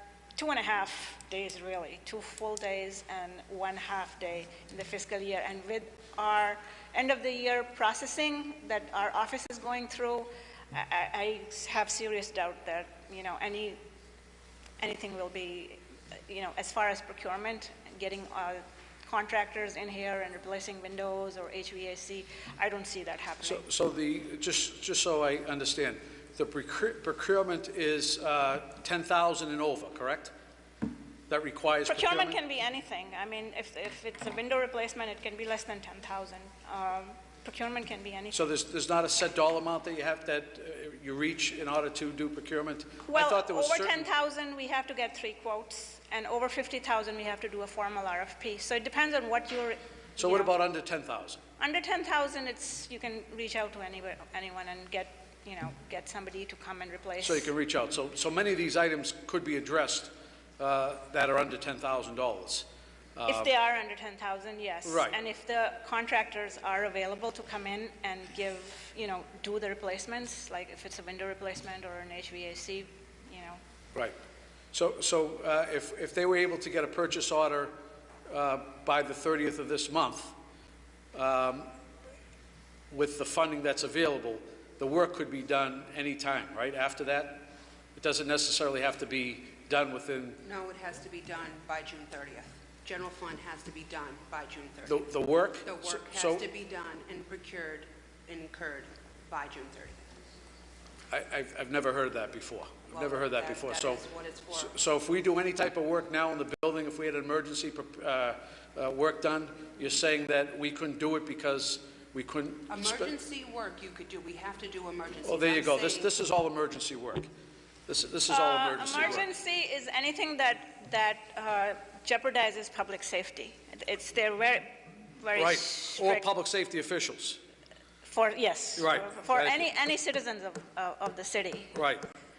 two and a half days really, two full days and one half day in the fiscal year. And with our end of the year processing that our office is going through, I, I- I have serious doubt that, you know, any, anything will be, you know, as far as procurement, getting uh, contractors in here and replacing windows or HVAC, I don't see that So, happening. so the, just, just so I understand, the procure- procurement is uh, 10,000 and over, correct? That requires procurement? Procurement can be anything. I mean, if, if it's a window replacement, it can be less than 10,000. Um, Procurement can be anything. So there's, there's not a set dollar amount that you have, that uh, you reach in order to do procurement? I Well, thought there was over certain- 10,000, we have to get three quotes, and over 50,000, we have to do a formal RFP. So it depends on what you're. So you what know. about under 10,000? Under 10,000, it's, you can reach out to anywhere, anyone and get, you know, get somebody to come and replace. So you can reach out. So, so many of these items could be addressed uh, that are under $10,000. If they are under 10,000, yes. Uh, Right. And if the contractors are available to come in and give, you know, do the replacements, like if it's a window replacement or an HVAC, you know, Right. So, so uh, if, if they were able to get a purchase order uh, by the 30th of this month, um, with the funding that's available, the work could be done anytime, right, after that? It doesn't necessarily have to be done within, No, it has to be done by June 30th. General fund has to be done by June the, 30th. the work? The So- work so- has to be done and procured, incurred by June 30th. I, I've, I've never heard of that before. I've never Well, heard that that- before, that so. is what it's for. so- So if we do any type of work now in the building, if we had an emergency, prep- uh, uh, work done, you're saying that we couldn't do it because we couldn't? spe- Emergency work you could do, we have to do emergency. Oh, there you I'm go. This, saying- this is all emergency work. This, this is all Uh, emergency work. Emergency is anything that, that uh, jeopardizes public safety. It's, they're very, very Right, or strict public safety officials. for, yes. Right. for- For Thank any, any citizens of, of- of the city. Right.